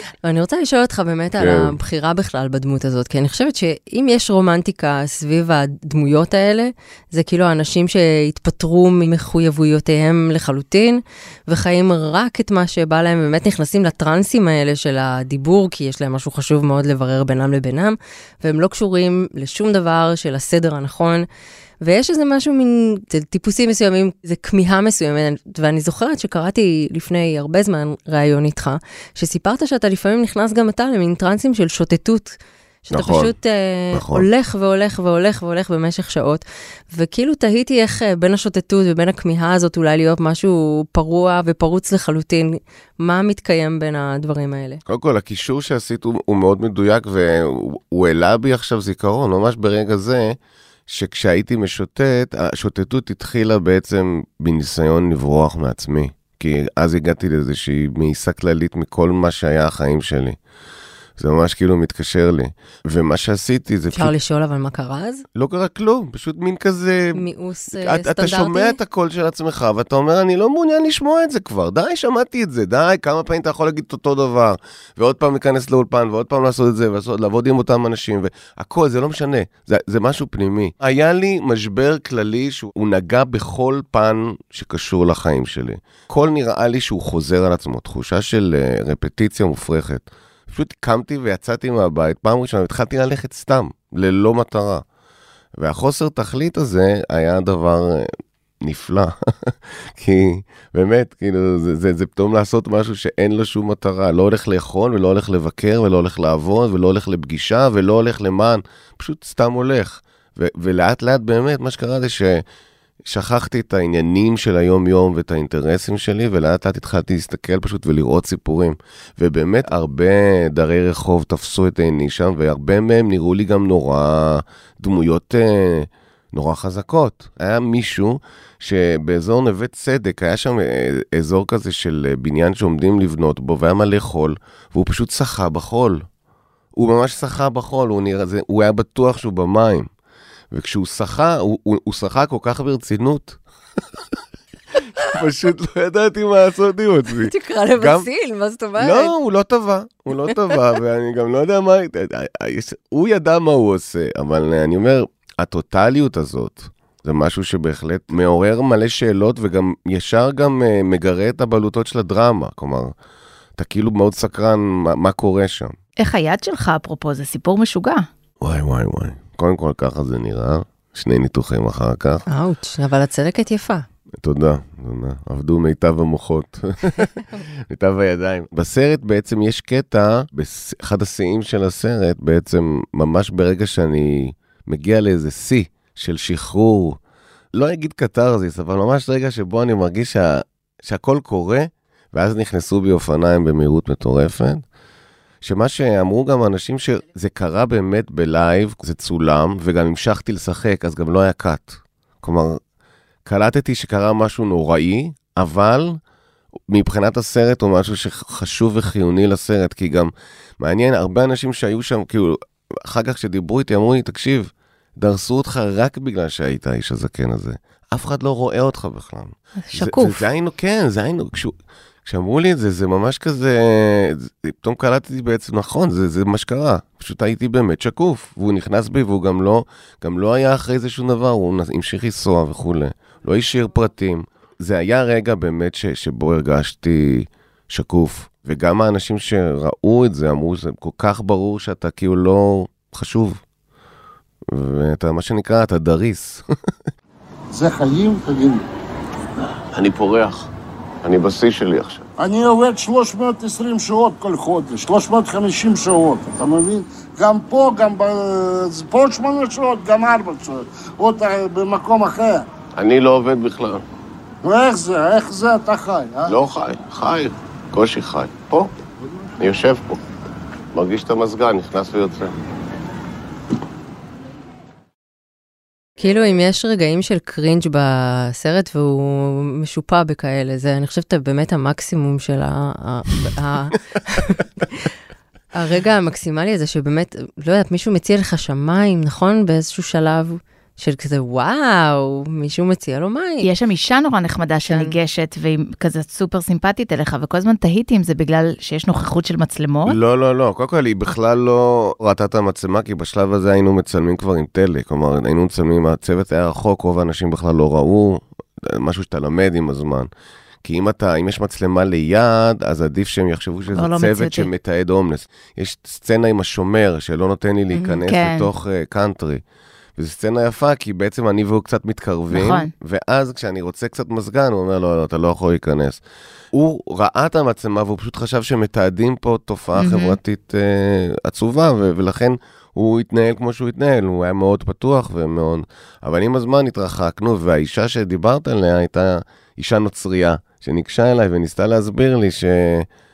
ואני רוצה לשאול אותך באמת על כן. הבחירה בכלל בדמות הזאת, כי אני חושבת שאם יש רומנטיקה סביב הדמויות האלה, זה כאילו האנשים שהתפטרו ממחויבויותיהם לחלוטין, וחיים רק את מה שבא להם, באמת נכנסים לטרנסים האלה של הדיבור, כי יש להם משהו חשוב מאוד לברר בינם לבינם, והם לא קשורים לשום דבר של הסדר הנכון. ויש איזה משהו מין, טיפוסים מסוימים, זה כמיהה מסוימת, ואני זוכרת שקראתי לפני הרבה זמן ראיון איתך, שסיפרת שאתה לפעמים נכנס גם אתה למין טרנסים של שוטטות. שאתה נכון, פשוט אה, נכון. הולך והולך והולך והולך במשך שעות, וכאילו תהיתי איך אה, בין השוטטות ובין הכמיהה הזאת אולי להיות משהו פרוע ופרוץ לחלוטין, מה מתקיים בין הדברים האלה? קודם כל, הקישור שעשית הוא, הוא מאוד מדויק, והוא הוא העלה בי עכשיו זיכרון, ממש ברגע זה, שכשהייתי משוטט, השוטטות התחילה בעצם בניסיון לברוח מעצמי. כי אז הגעתי לאיזושהי מאיסה כללית מכל מה שהיה החיים שלי. זה ממש כאילו מתקשר לי. ומה שעשיתי זה אפשר לשאול אבל מה קרה אז? לא קרה כלום, פשוט מין כזה... מיאוס אה, אתה, אתה סטנדרטי? שומע את הקול של עצמך, ואתה אומר, אני לא מעוניין לשמוע את זה כבר. די, שמעתי את זה, די, כמה פעמים אתה יכול להגיד את אותו דבר. ועוד פעם להיכנס לאולפן, ועוד פעם לעשות את זה, ולעבוד עם אותם אנשים, והכל, זה לא משנה, זה, זה משהו פנימי. היה לי משבר כללי שהוא נגע בכל פן שקשור לחיים שלי. הכל נראה לי שהוא חוזר על עצמו, תחושה של uh, רפטיציה מופרכת. פשוט קמתי ויצאתי מהבית, פעם ראשונה, התחלתי ללכת סתם, ללא מטרה. והחוסר תכלית הזה היה דבר אה, נפלא. כי באמת, כאילו, זה, זה, זה פתאום לעשות משהו שאין לו שום מטרה. לא הולך לאכול, ולא הולך לבקר, ולא הולך לעבוד, ולא הולך לפגישה, ולא הולך למען. פשוט סתם הולך. ו- ולאט לאט באמת, מה שקרה זה ששכחתי את העניינים של היום-יום ואת האינטרסים שלי, ולאט לאט התחלתי להסתכל פשוט ולראות סיפורים. ובאמת, הרבה דרי רחוב תפסו את עיני שם, והרבה מהם נראו לי גם נורא דמויות... אה, נורא חזקות. היה מישהו שבאזור נווה צדק, היה שם אה, אזור כזה של אה, בניין שעומדים לבנות בו, והיה מלא חול, והוא פשוט שחה בחול. הוא ממש שחה בחול, הוא, נראה, זה, הוא היה בטוח שהוא במים. וכשהוא שחה, הוא, הוא, הוא שחה כל כך ברצינות, פשוט לא ידעתי מה לעשות עם עצמי. תקרא לבסיל, מה זאת אומרת? לא, הוא לא טבע, הוא לא טבע, ואני גם לא יודע מה... הוא ידע מה הוא עושה, אבל אני אומר, הטוטליות הזאת, זה משהו שבהחלט מעורר מלא שאלות, וגם ישר גם אה, מגרה את הבלוטות של הדרמה. כלומר, אתה כאילו מאוד סקרן מה, מה קורה שם. איך היד שלך, אפרופו, זה סיפור משוגע. וואי, וואי, וואי. קודם כל, ככה זה נראה. שני ניתוחים אחר כך. אאוץ', אבל הצדקת יפה. תודה, תודה. עבדו מיטב המוחות, מיטב הידיים. בסרט בעצם יש קטע, באחד השיאים של הסרט, בעצם ממש ברגע שאני מגיע לאיזה שיא של שחרור, לא אגיד קתרזיס, אבל ממש רגע שבו אני מרגיש שה, שהכל קורה, ואז נכנסו בי אופניים במהירות מטורפת. שמה שאמרו גם אנשים שזה קרה באמת בלייב, זה צולם, וגם המשכתי לשחק, אז גם לא היה קאט. כלומר, קלטתי שקרה משהו נוראי, אבל מבחינת הסרט הוא משהו שחשוב וחיוני לסרט, כי גם מעניין, הרבה אנשים שהיו שם, כאילו, אחר כך כשדיברו איתי, אמרו לי, תקשיב, דרסו אותך רק בגלל שהיית האיש הזקן הזה. אף אחד לא רואה אותך בכלל. שקוף. זה, זה היינו, כן, זה היינו, כשהוא... כשאמרו לי את זה, זה ממש כזה, זה- פתאום קלטתי בעצם, נכון, זה, זה מה שקרה. פשוט הייתי באמת שקוף, והוא נכנס בי, והוא גם לא, גם לא היה אחרי זה שום דבר, הוא המשיך לנסוע וכולי. לא השאיר פרטים. זה היה רגע באמת ש, שבו הרגשתי שקוף. וגם האנשים שראו את זה אמרו, זה כל כך ברור שאתה כאילו לא חשוב. ואתה, מה שנקרא, אתה דריס. זה חיים, תגיד. אני פורח. אני בשיא שלי עכשיו. אני עובד 320 שעות כל חודש, 350 שעות, אתה מבין? גם פה, גם ב... פה שמונה שעות, גם ארבע שעות. עוד אה, במקום אחר. אני לא עובד בכלל. נו, איך זה? איך זה אתה חי, אה? לא חי, חי. קושי חי. פה. אני יושב פה. מרגיש את המזגן, נכנס ויוצא. כאילו אם יש רגעים של קרינג' בסרט והוא משופע בכאלה, זה אני חושבת באמת המקסימום של ה... הרגע המקסימלי הזה שבאמת, לא יודעת, מישהו מציע לך שמיים, נכון? באיזשהו שלב של כזה, וואו, מישהו מציע לו מים. יש שם אישה נורא נחמדה שניגשת, והיא כזה סופר סימפטית אליך, וכל הזמן תהיתי אם זה בגלל שיש נוכחות של מצלמות. לא, לא, לא. קודם כל, היא בכלל לא ראתה את המצלמה, כי בשלב הזה היינו מצלמים כבר עם טלה. כלומר, היינו מצלמים, הצוות היה רחוק, רוב האנשים בכלל לא ראו, משהו שאתה למד עם הזמן. כי אם אתה, אם יש מצלמה ליד, אז עדיף שהם יחשבו שזה לא, לא צוות מציאותי. שמתעד הומלס. יש סצנה עם השומר, שלא נותן לי להיכנס כן. לתוך אה, קאנטרי. וזו סצנה יפה, כי בעצם אני והוא קצת מתקרבים, נכון. ואז כשאני רוצה קצת מזגן, הוא אומר, לא, לא, אתה לא יכול להיכנס. הוא ראה את המצלמה והוא פשוט חשב שמתעדים פה תופעה מהמם. חברתית אה, עצובה, ו- ולכן הוא התנהל כמו שהוא התנהל, הוא היה מאוד פתוח ומאוד... אבל עם הזמן התרחקנו, והאישה שדיברת עליה הייתה אישה נוצרייה, שניגשה אליי וניסתה להסביר לי ש...